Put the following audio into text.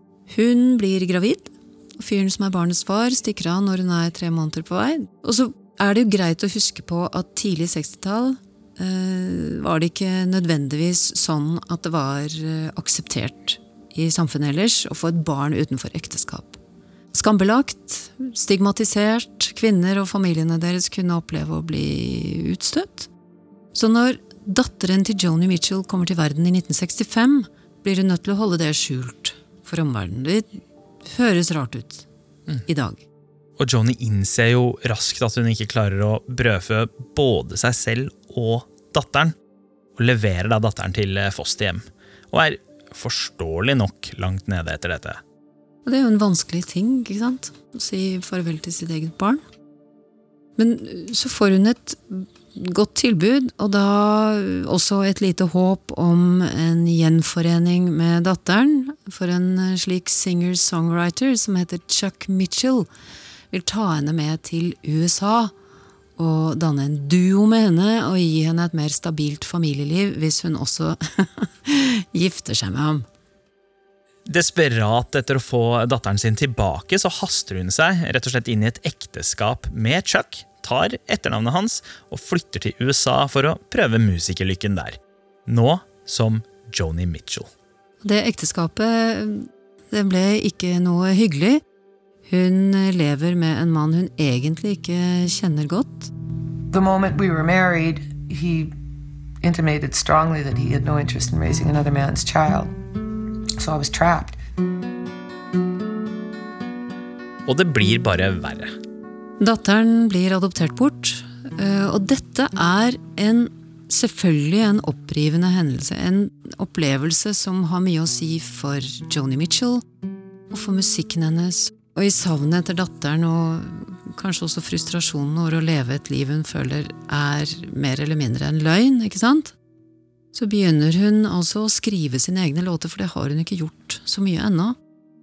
Hun blir gravid, og fyren som er barnets far, stikker av når hun er tre måneder på vei. Og så er det jo greit å huske på at tidlig 60-tall eh, var det ikke nødvendigvis sånn at det var eh, akseptert i samfunnet ellers å få et barn utenfor ekteskap. Skambelagt, stigmatisert, kvinner og familiene deres kunne oppleve å bli utstøtt. Så når datteren til Joni Mitchell kommer til verden i 1965, blir hun nødt til å holde det skjult for omverdenen. Det høres rart ut i dag. Og Joni innser jo raskt at hun ikke klarer å brødfø både seg selv og datteren, og leverer da datteren til eh, fosterhjem, og er forståelig nok langt nede etter dette. Og det er jo en vanskelig ting, ikke sant? Å si farvel til sitt eget barn. Men så får hun et godt tilbud, og da også et lite håp om en gjenforening med datteren. For en slik singer-songwriter som heter Chuck Mitchell, vil ta henne med til USA og danne en duo med henne og gi henne et mer stabilt familieliv hvis hun også gifter seg med ham. Desperat etter å få datteren sin tilbake, så haster hun seg rett og slett inn i et ekteskap med Chuck, tar etternavnet hans og flytter til USA for å prøve musikerlykken der. Nå som Joni Mitchell. Det ekteskapet det ble ikke noe hyggelig. Hun lever med en mann hun egentlig ikke kjenner godt. The moment we were married, he intimated strongly that he had no interest in raising another man's child. So I was trapped. Og det blir bare verre. Datteren blir adoptert bort, eh, og dette er en selvfølgelig en opprivende hendelse. En opplevelse som har mye å si for Joni Mitchell og for musikken hennes. Og i savnet etter datteren og kanskje også frustrasjonen over å leve et liv hun føler er mer eller mindre en løgn, ikke sant? Så begynner hun altså å skrive sine egne låter, for det har hun ikke gjort så mye ennå.